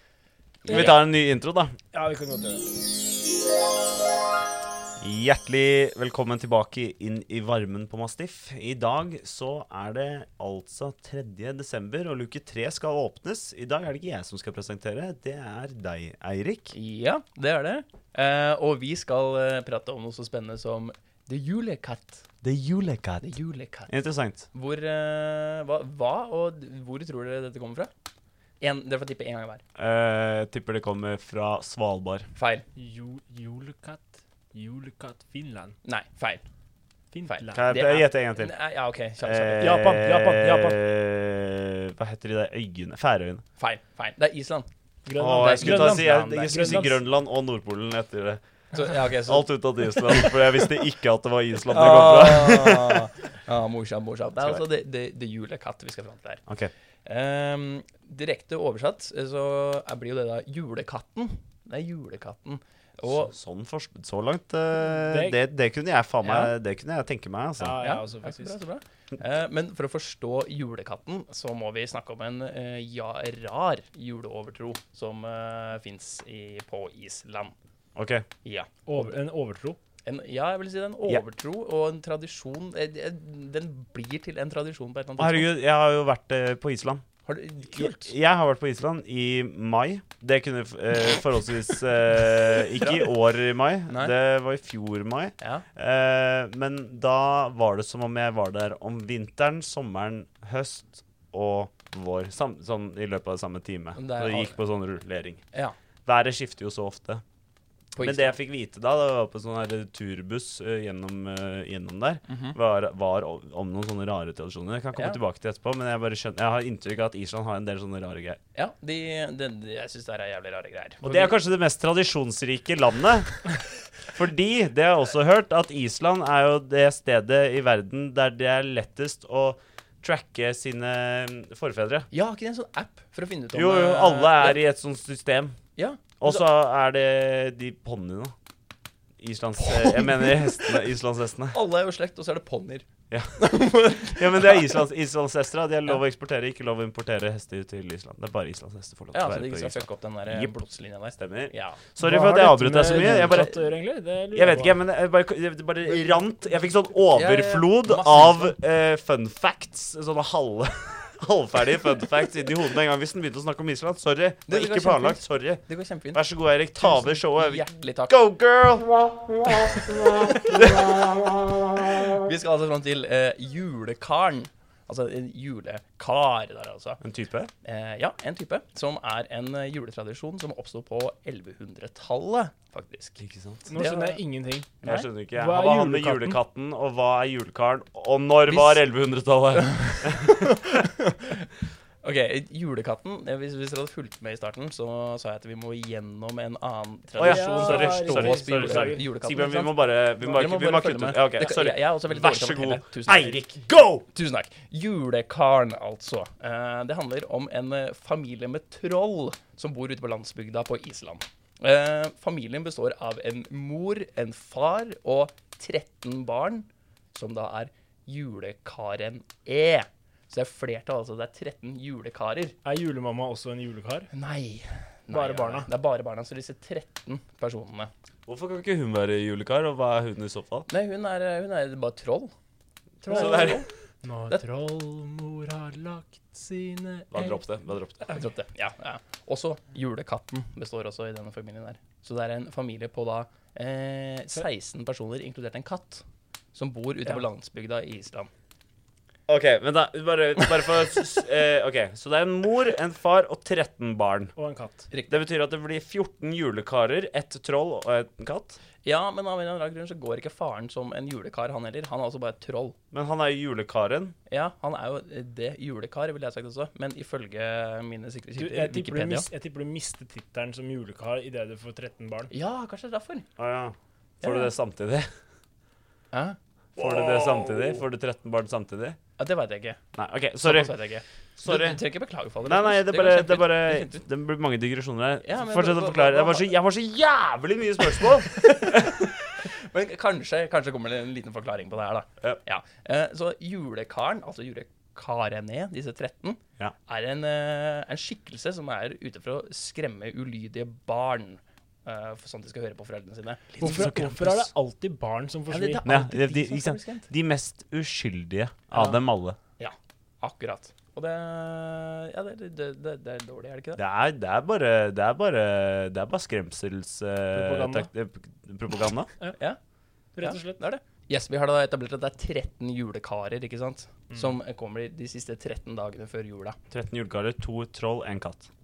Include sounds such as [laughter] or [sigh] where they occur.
Vi tar en ny intro, da. Ja, vi kan godt gjøre det. Hjertelig velkommen tilbake inn i varmen på Mastiff. I dag så er det altså 3. desember, og luke 3 skal åpnes. I dag er det ikke jeg som skal presentere, det er deg, Eirik. Ja, det er det. Eh, og vi skal eh, prate om noe så spennende som The Julekatt. Det er julekatt. The Julekatt. Interessant. Hvor, eh, hva, hva og d- hvor tror dere dette kommer fra? En, dere får tippe én gang hver. Eh, tipper det kommer fra Svalbard. Feil. Jo, julekatt, julekatt, Finland. Nei, feil. Finland. Kan Det jeg er- jeg gjette en gang til? Nei, ja, OK. Kjapt. kjapt. Japan, Japan, Japan. Eh, Hva heter de der øyene? Færøyene. Feil. feil. Det er Island. Å, Grønland. jeg skulle, ta, si, jeg, Grønland. jeg skulle si Grønland og Nordpolen etter det. Så, ja, ok, så, Alt unntatt Island, for jeg visste ikke at det var Island det kom fra. Ah, ah, morsomt, morsomt. Det er altså The, the, the Julekatt vi skal fram til her. Ok, Ehm, direkte oversatt eh, så er- blir jo det da julekatten. Det er julekatten. så, Og sånn for, så langt eh, Det- det, det kunne jeg faen meg Ja. Det kunne jeg tenke meg, altså. Ja, ja, også ja, så faktisk. bra, så bra. Eh, men for å forstå julekatten, så må vi snakke om en eh, ja, rar juleovertro som uh, fins på Island. Ok, Ja. Over, en overtro. En, ja, jeg vil si det er en Ja. overtro og en tradisjon. eh, eh, Den blir til en tradisjon på et eller annet Herregud, jeg har jo vært eh, på Island. Har du, kult. Jeg, jeg har vært på Island i mai. Det kunne eh, forholdsvis eh, Ikke i [laughs] år i mai, Nei. det var i fjor mai. Ja. Eh, men da var det som om jeg var der om vinteren, sommeren, høst og vår. Sam, sånn i løpet av samme time. Men Og det er det alt- gikk på sånn rullering. ja. Været skifter jo så ofte. På men det jeg fikk vite da, da jeg var på sånn her turbuss eh, gjennom, eh, gjennom der, var, var o- om noen sånne rare tradisjoner. Jeg kan komme Mhm. Ja. tilbake til etterpå, men jeg bare skjønner Jeg har inntrykk av at Island har en del sånne rare greier. Ja, de, de, de, jeg syns det her er jævlig rare greier. Og det er kanskje det mest tradisjonsrike landet. [laughs] Fordi, det har jeg også hørt, at Island er jo det stedet i verden der det er lettest å tracke sine mm, forfedre. Ja, har ikke det en sånn app for å finne ut om Jo, jo, eh, alle er i et sånt system. Ja. Altså, Og så er det de ponniene. Islands, eh, jeg mener hestene, [laughs] islandshestene. Alle er jo slekt, og så er det ponnier. Ja, men det er Islands, islandshester. da. De har lov å eksportere, ikke lov å importere hester til Island. Det er bare islandshester får lov til å Ja, så de være ikke på skal Island. fucke opp den der eh, Jepp. blodslinja der. Stemmer. Ja. Sorry for at jeg avbrøt deg så mye. Jeg bare, Jeg vet ikke, men det bare, det bare rant Jeg fikk sånn overflod Ja, ja, ja. av Masse eh, fun facts. Sånne halv, [laughs] halvferdige fun facts inni hodet med en gang hvis den begynte å snakke om Island. Sorry. Det var Det går ikke kjempefint. planlagt. Sorry. Det går kjempefint. Vær så god, Erik. Ta over showet. Hjertelig takk. Go, girl! Vi skal altså fram til eh, julekaren. Altså en julekar der, altså. En type? Eh, ja, en type som er en eh, juletradisjon som oppsto på 1100-tallet, faktisk. Ikke sant. Nå skjønner jeg ingenting. Nei. Jeg skjønner ikke. Hva Hva er er han med julekatten, og hva er julekaren? Og når var 1100-tallet? Ok, Julekatten eh, Hvis, hvis dere hadde fulgt med i starten, så sa jeg at vi må gjennom en annen Å ja, tradisjon. for sorry. å forstå Sorry. oss på sorry, jule- sorry. julekatten, Sigbjørn, ikke vi sant? må bare Vi må, Dere må vi må bare følge kutte med. ut. Ja, ok, Det- sorry. Jeg er også veldig Vær så dårlig på å god. fortelle. Tusen takk. Eirik, go! Tusen takk. Julekaren, altså. Eh, det handler om en eh, familie med troll som bor ute på landsbygda på Island. Eh, familien består av en mor, en far og 13 barn, som da er julekaren E. Så det er flertall, altså. Det er 13 julekarer. Er julemamma også en julekar? Nei. Nei, Bare ja, barna. Det er bare barna, så disse 13 personene. Hvorfor kan ikke hun være julekar, og hva er hun i så fall? Nei, hun er, hun er bare troll. Troll. Så det er- Når Det- trollmor har lagt sine Bare dropp det. Bare dropp det. Jeg droppet det. Ja, ja. Også julekatten består også i denne familien der. Så det er en familie på da eh, 16 personer, inkludert en katt, som bor ute på Ja. landsbygda i Island. Ok, men da, bare, bare for s- s- eh, Ok, så det er en mor, en far og 13 barn. Og en katt. Det betyr at det blir 14 julekarer, ett troll og en katt. Ja, men av en eller annen grunn så går ikke faren som en julekar, han heller. Han er altså bare et troll. Men han er jo julekaren. Ja, han er jo det julekar, ville jeg sagt også, men ifølge mine sikre Du, kilder, jeg, tipper du Wikipedia mis, jeg tipper du mister tittelen som julekar idet du får 13 barn. Ja, kanskje det er derfor. Å ja. Får du det samtidig? Hæ? Får du det samtidig? Får du 13 barn samtidig? Ja, det veit jeg ikke. Nei, OK, sorry. Såpass vet jeg ikke. Sorry. Du, du trenger ikke beklage for det. Nei, nei, det er bare, går det er kjempefint. bare går kjempefint. Det blir mange digresjoner Ja, her. men Fortsett hva- å hva- forklare. Jeg hva- var så, jeg var så jævlig mye spørsmål! Men kanskje, kanskje kommer det en liten forklaring på det her, da. Ja. Eh, Så julekaren, altså julekarene, disse 13, Ja. er en, eh, en skikkelse som er ute for å skremme ulydige barn. eh, For sånn at de skal høre på foreldrene sine. Hvorfor, som Krampus. hvorfor er det alltid barn som Ja, det forsvinner? er Ja, alltid de, de, de som ikke får bli sant? de mest uskyldige av Ja. dem alle. Ja, akkurat. Og det, ja, det, det, det, det er dårlig, er det ikke det? Det er, det er bare Det er bare, det er bare eh, skremselspropaganda. Propaganda. propaganda. Ja, Rett og slett. det er det. Yes, Vi har da etablert at det er 13 julekarer ikke sant? som kommer de siste 13 dagene før jula. 13 julekarer, to troll, én katt.